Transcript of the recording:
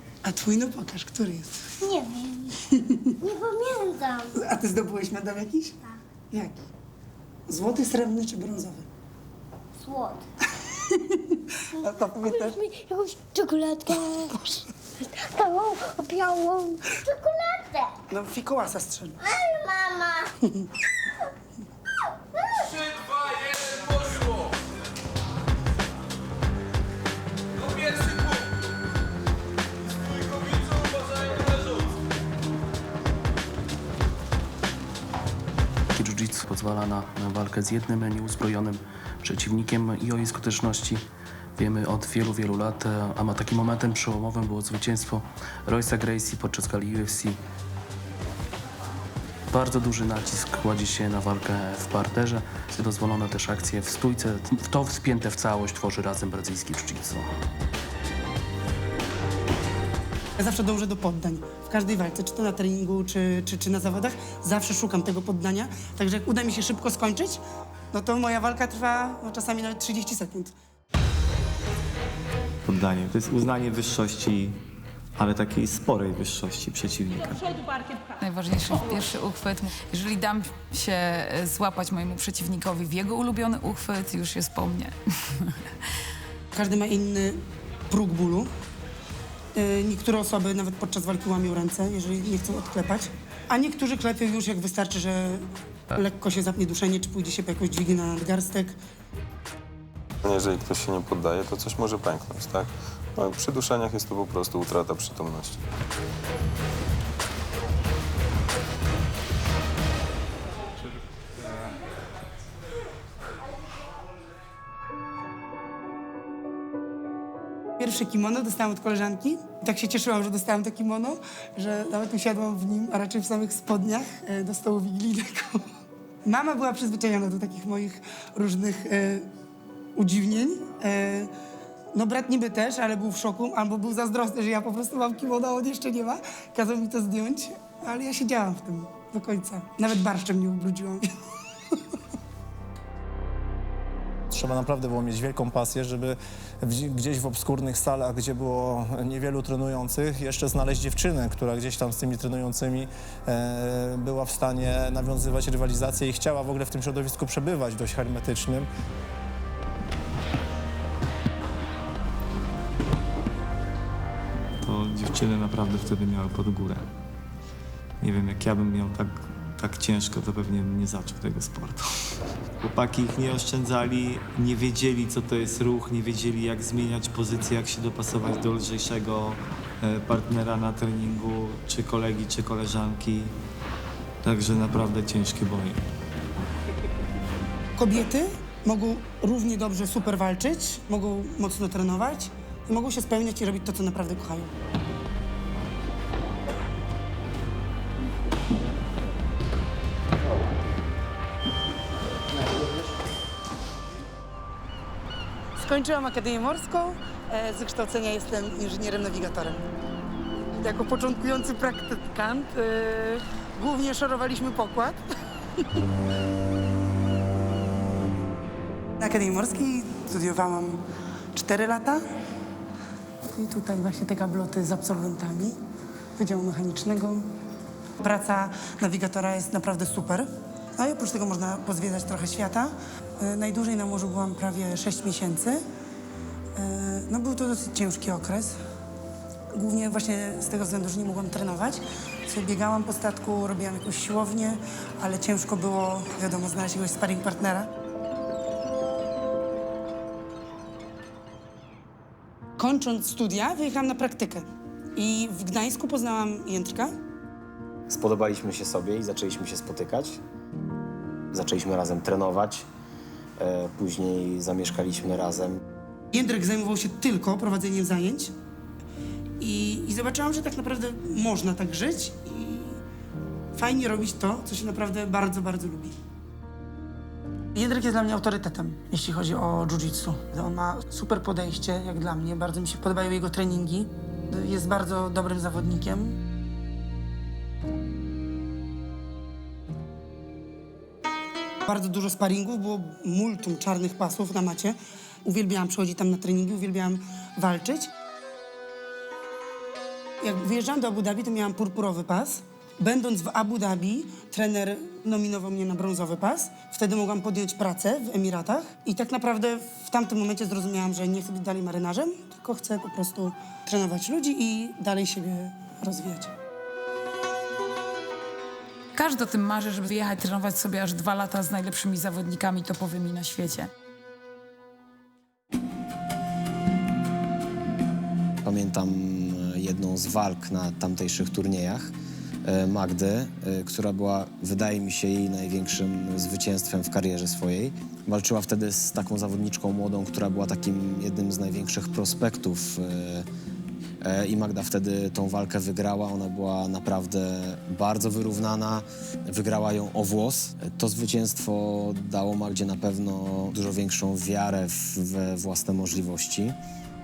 A twój, no pokaż, który jest. Nie wiem. Nie pamiętam. A ty zdobyłeś medal jakiś? Tak. Jaki? Złoty, srebrny czy brązowy? Słod. A to pamiętasz? Jakąś czekoladkę. Taką białą czekoladę. No, fikołasa strzelił. Ale mama. Jiu-jitsu pozwala na, na walkę z jednym nieuzbrojonym przeciwnikiem i o jej skuteczności wiemy od wielu, wielu lat, e, a ma takim momentem przełomowym było zwycięstwo Royce'a Gracie podczas gali UFC. Bardzo duży nacisk kładzie się na walkę w parterze. Dozwolone też akcje w stójce. To wspięte w całość tworzy razem brazylijski jiu-jitsu. Ja zawsze dążę do poddań. W każdej walce, czy to na treningu, czy, czy, czy na zawodach, zawsze szukam tego poddania. Także jak uda mi się szybko skończyć, no to moja walka trwa no, czasami nawet 30 sekund. Poddanie. To jest uznanie wyższości, ale takiej sporej wyższości przeciwnika. Najważniejszy jest pierwszy uchwyt. Jeżeli dam się złapać mojemu przeciwnikowi w jego ulubiony uchwyt, już jest po mnie. Każdy ma inny próg bólu. Yy, Niektóre osoby nawet podczas walki łamią ręce, jeżeli nie chcą odklepać. A niektórzy klepią już jak wystarczy, że lekko się zapnie duszenie, czy pójdzie się po jakąś dźwignię na nadgarstek. Jeżeli ktoś się nie poddaje, to coś może pęknąć, tak? No, przy duszeniach jest to po prostu utrata przytomności. Pierwsze kimono dostałam od koleżanki. Tak się cieszyłam, że dostałam to kimono, że nawet usiadłam w nim, a raczej w samych spodniach e, do stołu wigilijnego. Mama była przyzwyczajona do takich moich różnych e, udziwnień. E, no brat niby też, ale był w szoku, albo był zazdrosny, że ja po prostu mam kimono, a on jeszcze nie ma. Kazał mi to zdjąć, ale ja siedziałam w tym do końca. Nawet barszczem nie ubrudziłam. Trzeba naprawdę było mieć wielką pasję, żeby w, gdzieś w obskurnych salach, gdzie było niewielu trenujących, jeszcze znaleźć dziewczynę, która gdzieś tam z tymi trenującymi e, była w stanie nawiązywać rywalizację i chciała w ogóle w tym środowisku przebywać dość hermetycznym. Dziewczyny naprawdę wtedy miały pod górę. Nie wiem, jak ja bym miał tak, tak ciężko, to pewnie bym nie zaczął tego sportu. Chłopaki ich nie oszczędzali, nie wiedzieli, co to jest ruch, nie wiedzieli, jak zmieniać pozycję, jak się dopasować do lżejszego e, partnera na treningu, czy kolegi, czy koleżanki. Także naprawdę ciężkie boje. Kobiety mogą równie dobrze super walczyć, mogą mocno trenować i mogą się spełniać i robić to, co naprawdę kochają. Skończyłam Akademię Morską. E, Z wykształcenia jestem inżynierem nawigatorem. Jako początkujący praktykant e, głównie szorowaliśmy pokład. Na Akademii Morskiej studiowałam 4 lata. I tutaj właśnie te gabloty z absolwentami Wydziału Mechanicznego. Praca nawigatora jest naprawdę super. No i oprócz tego można pozwiedzać trochę świata. E, Najdłużej na morzu byłam prawie 6 miesięcy. E, No był to dosyć ciężki okres. Głównie właśnie z tego względu, że nie mogłam trenować. Sobie biegałam po statku, robiłam jakąś siłownię, ale ciężko było, wiadomo, znaleźć jakiegoś sparring partnera. Kończąc studia, wyjechałam na praktykę. I w Gdańsku poznałam Jędrka. Spodobaliśmy się sobie i zaczęliśmy się spotykać. Zaczęliśmy razem trenować. E, później zamieszkaliśmy razem. Jędrek zajmował się tylko prowadzeniem zajęć. I, I zobaczyłam, że tak naprawdę można tak żyć i fajnie robić to, co się naprawdę bardzo, bardzo lubi. Jędrek jest dla mnie autorytetem, jeśli chodzi o jiu-jitsu. On ma super podejście, jak dla mnie. Bardzo mi się podobają jego treningi. Jest bardzo dobrym zawodnikiem. Bardzo dużo sparingów, było multum czarnych pasów na macie. Uwielbiałam przychodzić tam na treningi, uwielbiałam walczyć. Jak wyjeżdżałam do Abu Dhabi, to miałam purpurowy pas. Będąc w Abu Dhabi, trener nominował mnie na brązowy pas. Wtedy mogłam podjąć pracę w Emiratach. I tak naprawdę w tamtym momencie zrozumiałam, że nie chcę być dalej marynarzem, tylko chcę po prostu trenować ludzi i dalej siebie rozwijać. Każdy o tym marzy, żeby wyjechać, trenować sobie aż dwa lata z najlepszymi zawodnikami topowymi na świecie. Pamiętam e, jedną z walk na tamtejszych turniejach. e, Magdy, e, która była, wydaje mi się, jej największym zwycięstwem w karierze swojej. Walczyła wtedy z taką zawodniczką młodą, która była takim jednym z największych prospektów i Magda wtedy tą walkę wygrała. Ona była naprawdę bardzo wyrównana, wygrała ją o włos. To zwycięstwo dało Magdzie na pewno dużo większą wiarę w, we własne możliwości.